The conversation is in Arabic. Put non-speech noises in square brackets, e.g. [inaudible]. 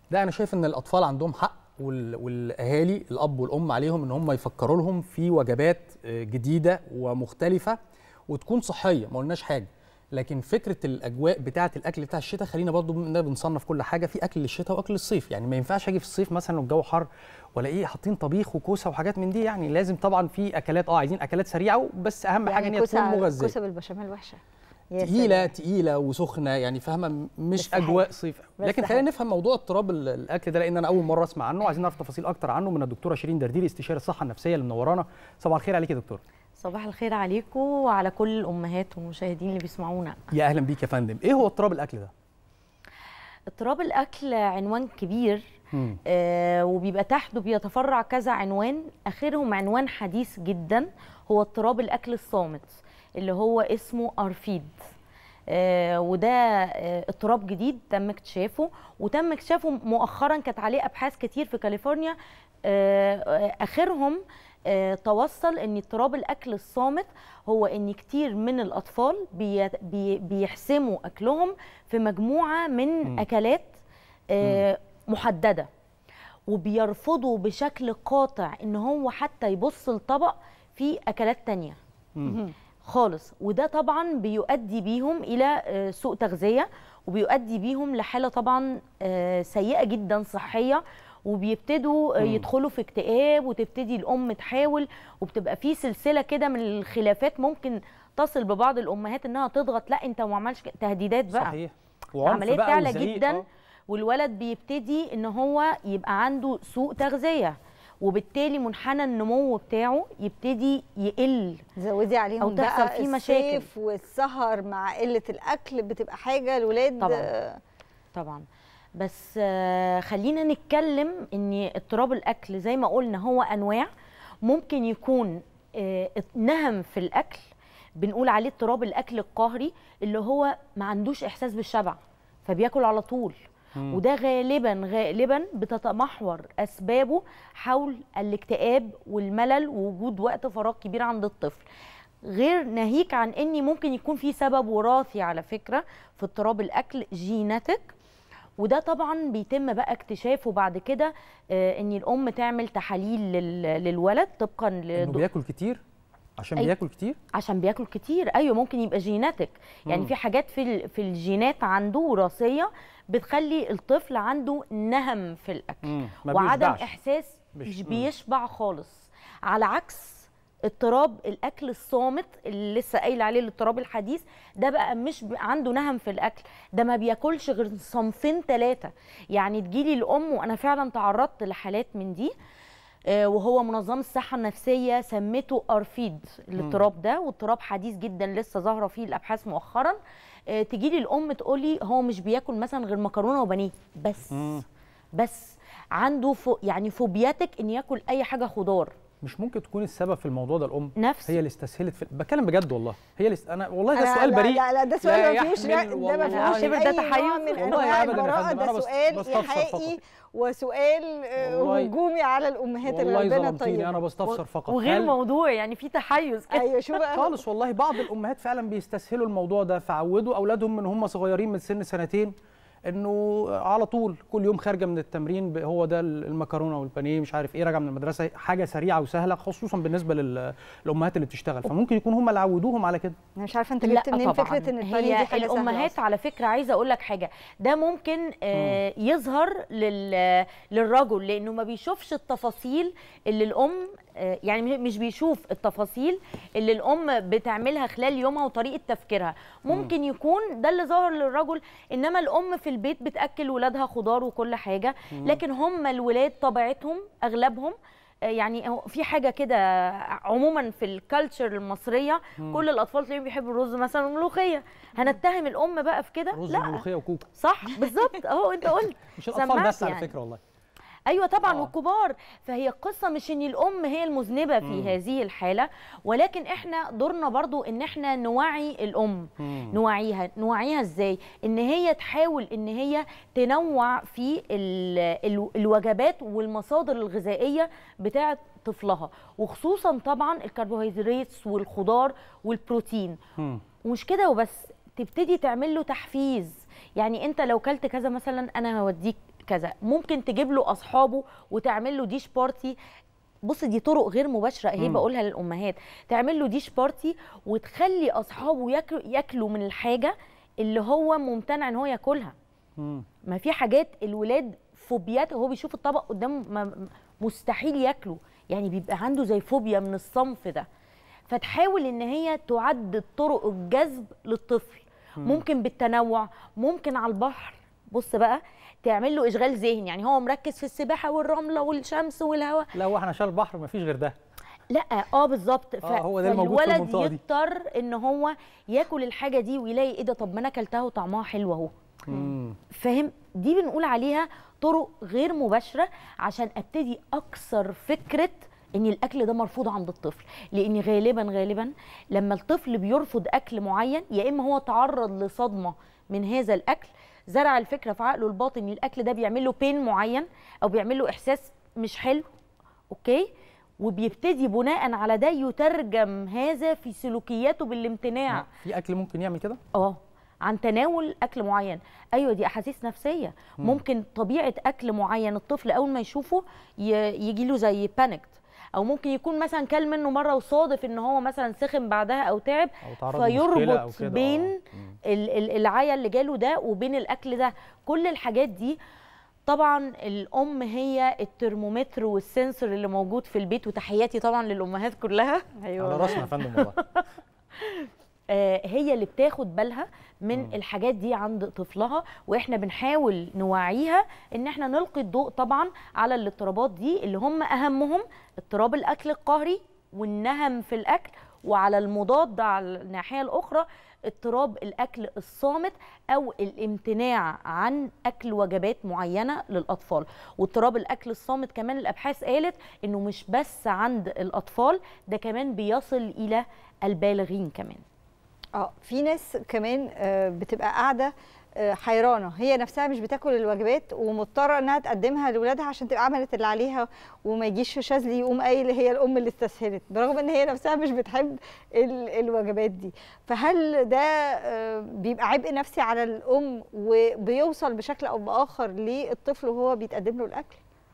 ده أنا شايف إن الأطفال عندهم حق وال- والأهالي الأب والأم عليهم إن هم يفكروا لهم في وجبات آه، جديدة ومختلفة وتكون صحية ما قلناش حاجة. لكن فكرة الأجواء بتاعة الأكل بتاع الشتاء خلينا برضو بنصنف كل حاجة في أكل للشتاء وأكل للصيف. يعني ما ينفعش أجي في الصيف مثلا والجو حر ولا إيه حاطين طبيخ وكوسة وحاجات من دي يعني لازم طبعا في أكلات آه عايزين أكلات سريعة بس أهم حاجة إن هي تكون مغذية. كوسة بالبشاميل وحشة. تقيلة. تقيلة وسخنة يعني فاهمة مش. أجواء صيف لكن. خلينا نفهم موضوع اضطراب ال- الأكل ده لأن أنا أول مرة أسمع عنه عايزين نعرف تفاصيل أكتر عنه من الدكتوره شيرين درديري استشاري الصحة النفسية اللي منورانا صباح الخير عليك يا دكتور صباح الخير عليكم وعلى كل الأمهات والمشاهدين اللي بيسمعونا يا أهلا بيك يا فندم إيه هو اضطراب الأكل ده اضطراب الأكل عنوان كبير. آه وبيبقى تحته بيتفرع كذا عنوان. آخرهم عنوان حديث جدا هو اضطراب الأكل الصامت اللي هو اسمه أرفيد. آه وده آه اضطراب جديد تم اكتشافه وتم اكتشافه مؤخرا كانت عليه أبحاث كتير في كاليفورنيا. آه آه، آخرهم آه توصل إن اضطراب الأكل الصامت هو إن كتير من الأطفال بي بي بيحسموا أكلهم في مجموعة من مم. أكلات. آه محددة. وبيرفضوا بشكل قاطع إن هو حتى يبص الطبق فيه أكلات تانية. خالص. وده طبعا بيؤدي بيهم إلى آه، سوء تغذية وبيؤدي بيهم لحالة طبعا آه، سيئة جدا صحية. وبيبتدوا آه، مم. يدخلوا في اكتئاب وتبتدي الأم تحاول. وبتبقى في سلسلة كده من الخلافات ممكن تصل ببعض الأمهات إنها تضغط لا أنت ما عملش تهديدات بقى. صحيح. وعنف عملية بقى تعلى جدا. آه. والولد بيبتدي إن هو يبقى عنده سوء تغذية وبالتالي منحنى النمو بتاعه يبتدي يقل زودي عليهم تحصل بقى فيه مشاكل. الصيف والسهر مع قلة الأكل بتبقى حاجة الولاد طبعاً. طبعا. بس آه، خلينا نتكلم إن اضطراب الأكل زي ما قلنا هو أنواع ممكن يكون آه، نهم في الأكل بنقول عليه اضطراب الأكل القهري اللي هو ما عندوش إحساس بالشبع فبياكل على طول. مم. وده غالبا غالبا بتتمحور أسبابه حول الاكتئاب والملل ووجود وقت فراغ كبير عند الطفل. غير ناهيك عن اني ممكن يكون في سبب وراثي على فكرة في اضطراب الأكل جيناتك. وده طبعا بيتم بقى اكتشافه بعد كده آه، إن الأم تعمل تحاليل لل- للولد طبقا إنه لدو- بياكل كتير؟ عشان أي- بياكل كتير عشان بياكل كتير أيوه ممكن يبقى جيناتك يعني مم. في حاجات في ال- في الجينات عنده وراثية بتخلي الطفل عنده نهم في الأكل مم. وعدم بيشبعش. إحساس مش-. بيشبع خالص على عكس اضطراب الأكل الصامت اللي لسه قايل عليه الاضطراب الحديث ده بقى مش عنده نهم في الأكل ده ما بياكلش غير صنفين ثلاثة يعني تجيلي الأم وأنا فعلا تعرضت لحالات من دي وهو منظمة الصحة النفسية سمته أرفيد الاضطراب ده واضطراب حديث جدا لسه ظاهرة فيه الأبحاث مؤخرا. آه، تجيلي الأم تقولي هو مش بياكل مثلا غير مكرونة وبانيه. بس بس عنده فو يعني فوبياتك إن ياكل أي حاجة خضار. مش ممكن تكون السبب في الموضوع ده الأم؟ نفس- هي اللي استسهلت في بتكلم بجد والله. هي اللي است... أنا والله ده أنا- سؤال بريء. لا لا ده سؤال ما فيهوش لا ده ما فيهوش ده تحيز؟ من أنواع البراءه ده سؤال حقيقي وسؤال آه، هجومي على الأمهات اللي ربنا طيب. أنا بستفسر فقط. وغير موضوع يعني في تحيز. كده أيوه شو بقى؟ خالص والله. بعض الأمهات فعلا بيستسهلوا الموضوع ده فعودوا أولادهم من هم صغيرين من سن سنتين. انه على طول كل يوم خارجة من التمرين هو ده المكرونة والبانيه مش عارف إيه راجعة من المدرسة حاجة سريعة وسهلة خصوصا بالنسبة لل- للأمهات اللي بتشتغل فممكن يكون هم اللي عودوهم على كده أنا مش عارفة أنت جبت منين. فكرة إن البانيه هي دي حاجة الأمهات. على فكرة عايزة أقول لك حاجة ده ممكن آه يظهر لل للرجل لأنه ما بيشوفش التفاصيل اللي الأم يعني مش بيشوف التفاصيل اللي الأم بتعملها خلال يومها وطريقة تفكيرها. ممكن يكون ده اللي ظاهر للرجل إنما الأم في البيت بتأكل ولادها خضار وكل حاجة مم. لكن هم الولاد طبيعتهم أغلبهم آه، يعني في حاجة كده عموما في الكالتشر المصرية كل الأطفال تلاقيهم بيحبوا الرز مثلا والملوخية. هنتهم الأم بقى في كده؟ رز لا. وملوخيه وكوكو. صح بالظبط. أهو أنت قلت. [laughs] مش الأطفال بس على يعني. فكرة والله. أيوه طبعا آه. والكبار فهي قصة مش إن الأم هي المذنبة في مم. هذه الحالة ولكن إحنا دورنا برضو إن إحنا نوعي الأم مم. نوعيها نوعيها إزاي إن هي تحاول إن هي تنوع في ال ال الوجبات والمصادر الغذائية بتاعة طفلها وخصوصا طبعا الكربوهيدرات والخضار والبروتين مم. ومش كده وبس تبتدي تعمل له تحفيز يعني أنت لو كلت كذا مثلا أنا هوديك كذا. ممكن تجيب له أصحابه وتعمل له ديش بارتي. بص دي طرق غير مباشرة اهي. بقولها للأمهات. تعمل له ديش بارتي وتخلي أصحابه ياكلوا ياكلوا من الحاجة اللي هو ممتنع إن هو ياكلها. مم. ما في حاجات الولاد فوبيات هو بيشوف الطبق قدامه مستحيل ياكله. يعني بيبقى عنده زي فوبيا من الصنف ده. فتحاول إن هي تعدد طرق الجذب للطفل. ممكن بالتنوع ممكن على البحر. بص بقى تعمل له إشغال ذهني يعني هو مركز في السباحة والرملة والشمس والهواء لا هو إحنا عشان البحر مفيش غير ده. لا آه بالظبط. ف- آه، هو ده فالولد. يضطر إن هو ياكل الحاجة دي ويلاقي إيه ده طب ما أنا أكلتها وطعمها حلو أهو. فاهم؟ دي بنقول عليها طرق غير مباشرة عشان أبتدي أكسر فكرة إن الأكل ده مرفوض عند الطفل. لأن غالبا غالبا لما الطفل بيرفض أكل معين يا إما هو تعرض لصدمة من هذا الأكل زرع الفكرة في عقله الباطن إن الأكل ده بيعمل له بين معين أو بيعمل له إحساس مش حلو أوكي؟ وبيبتدي بناء على ده يترجم هذا في سلوكياته بالامتناع. في أكل ممكن يعمل كده؟ آه عن تناول أكل معين. أيوه دي أحاسيس نفسية. ممكن طبيعة أكل معين الطفل أول ما يشوفه يجي له زي بانيكت أو ممكن يكون مثلا كل منه مرة وصادف إن هو مثلا سخن بعدها أو تعب أو فيربط كده. بين آه. ال- ال- العيا اللي جاله ده وبين الأكل ده. كل الحاجات دي طبعا الأم هي الترمومتر والسنسور اللي موجود في البيت وتحياتي طبعا للأمهات كلها. على راسنا يا فندم والله. آه، [laughs] هي اللي بتاخد بالها من الحاجات دي عند طفلها وإحنا بنحاول نوعيها إن إحنا نلقي الضوء طبعا على الاضطرابات دي اللي هم أهمهم اضطراب الأكل القهري والنهم في الأكل وعلى المضاد على الناحية الأخرى اضطراب الأكل الصامت أو الامتناع عن أكل وجبات معينة للأطفال. واضطراب الأكل الصامت كمان الأبحاث قالت إنه مش بس عند الأطفال ده كمان بيصل إلى البالغين كمان. آه في ناس كمان آه، بتبقى قاعدة آه، حيرانة. هي نفسها مش بتاكل الوجبات ومضطرة إنها تقدمها لاولادها عشان تبقى عملت اللي عليها وما يجيش شاذلي يقوم قايل هي الأم اللي استسهلت برغم إن هي نفسها مش بتحب ال- الوجبات دي. فهل ده آه، بيبقى عبء نفسي على الأم وبيوصل بشكل أو بآخر للطفل وهو بيتقدم له الأكل؟